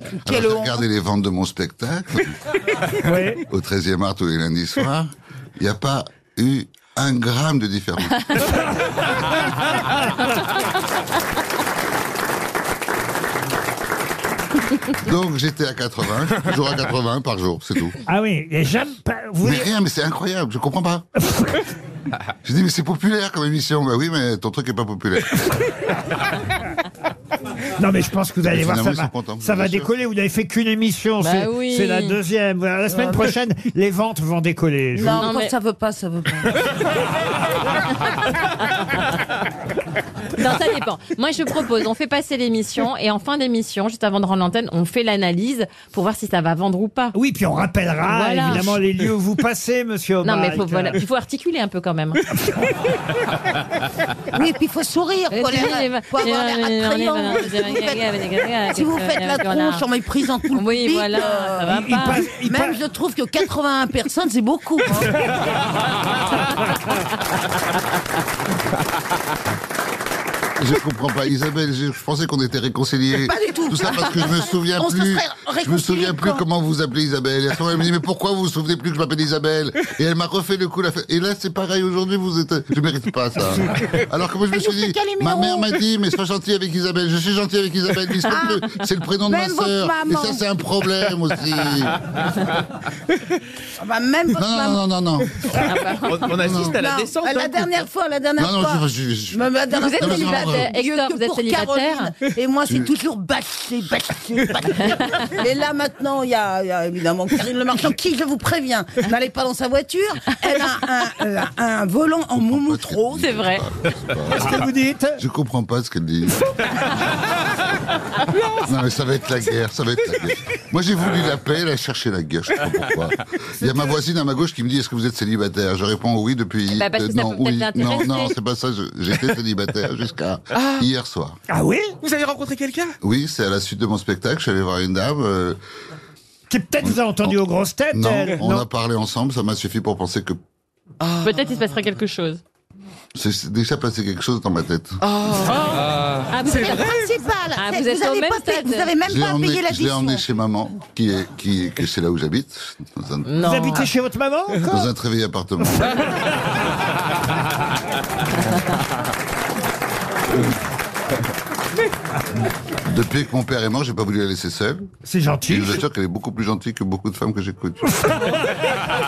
Alors, j'ai regardé les ventes de mon spectacle Ouais. au 13e art tous les lundis soirs. Il n'y a pas eu un gramme de différence. Donc j'étais à 80, je suis toujours à 80 par jour, c'est tout. Ah oui, et j'aime pas. Vous Mais voulez- rien, mais c'est incroyable, je comprends pas. Je dis mais c'est populaire comme émission. Bah oui, mais ton truc est pas populaire. Non, mais je pense que vous allez Mais voir, ça finalement, ils va, sont contents, ça va bien sûr. décoller. Vous n'avez fait qu'une émission, Bah c'est oui. c'est la deuxième. Voilà, La semaine prochaine, les ventes vont décoller. je vous- Non, Non, mais- quand ça veut pas, ça veut pas. Non, ça dépend. Moi, je propose, on fait passer l'émission et en fin d'émission, juste avant de rendre l'antenne, on fait l'analyse pour voir si ça va vendre ou pas. Oui, puis on rappellera Voilà. évidemment les lieux où vous passez, monsieur Non, mais Omark. faut, voilà, il faut articuler un peu quand même. Ah. Oui, puis il faut sourire, faut l'air- faut avoir l'air attrayant. Si vous faites la tronche en méprisant tout le Oui, public, voilà, euh, ça va Il- il pas. passe- il même passe- je trouve que 81 personnes, c'est beaucoup. hein. Je comprends pas, Isabelle. Je, je pensais qu'on était réconciliés. Pas du tout. Tout ça parce que je me souviens On se plus. serait Je me réconciliés, souviens plus quoi. comment vous appelez Isabelle. Et à ce moment, elle me dit mais pourquoi vous vous souvenez plus que je m'appelle Isabelle Et elle m'a refait le coup. La fa- Et là c'est pareil. Aujourd'hui vous êtes. Je mérite pas ça. Alors que moi je me suis vous dit. faites Calimero. Ma mère m'a dit mais sois gentil avec Isabelle. Je suis gentil avec Isabelle. mais sois le- C'est le prénom de ma Ah, Même votre sœur. Et maman. ça c'est un problème aussi. Ah bah, même votre Non maman. non non non non. On, on assiste à la Non, descente. la hein. dernière fois, la dernière Non, non, je- fois. je- je- Mais la dernière Vous êtes fois, j'ai célibataire, vendu Hector, que vous êtes pour célibataire Caroline. Et moi, je suis toujours bâchée, bâchée, bâchée. Mais là, maintenant, il y, a il y a évidemment Corinne Le Marchand, qui, je vous préviens, n'allez pas dans sa voiture. Elle a un, un- un volant en moumoutro. C'est vrai. Qu'est-ce que vous dites Je comprends pas ce qu'elle dit. non, mais ça va être la guerre, ça va être la guerre. Moi, j'ai voulu la paix, elle a cherché la guerre, je sais pas pourquoi. Il y a ma voisine à ma gauche qui me dit Est-ce que vous êtes célibataire Je réponds oui depuis. euh, Bah, parce que ça non, peut peut-être non, l'intéresser. non, c'est pas ça. je- J'étais célibataire jusqu'à hier soir. Ah oui Vous avez rencontré quelqu'un Oui, c'est à la suite de mon spectacle. Je suis allé voir une dame. euh, Qui peut-être vous a entendu aux grosses têtes non, elle. on Non. a parlé ensemble. Ça m'a suffi pour penser que Peut-être il se passera quelque chose. c'est- c'est déjà passé quelque chose dans ma tête. Oh. Ah, vous êtes- principal. Ah, c'est- vous êtes au même pas payé- stade. vous avez même Je l'ai pas emmené, payé je l'ai l'addition. emmené chez maman, qui est, qui, que c'est là où j'habite, dans un- Vous Non. habitez chez votre maman encore Dans un très vieil appartement. Depuis que mon père est mort, j'ai pas voulu la laisser seule. C'est Et gentil. je vous assure qu'elle est beaucoup plus gentille que beaucoup de femmes que j'ai connues.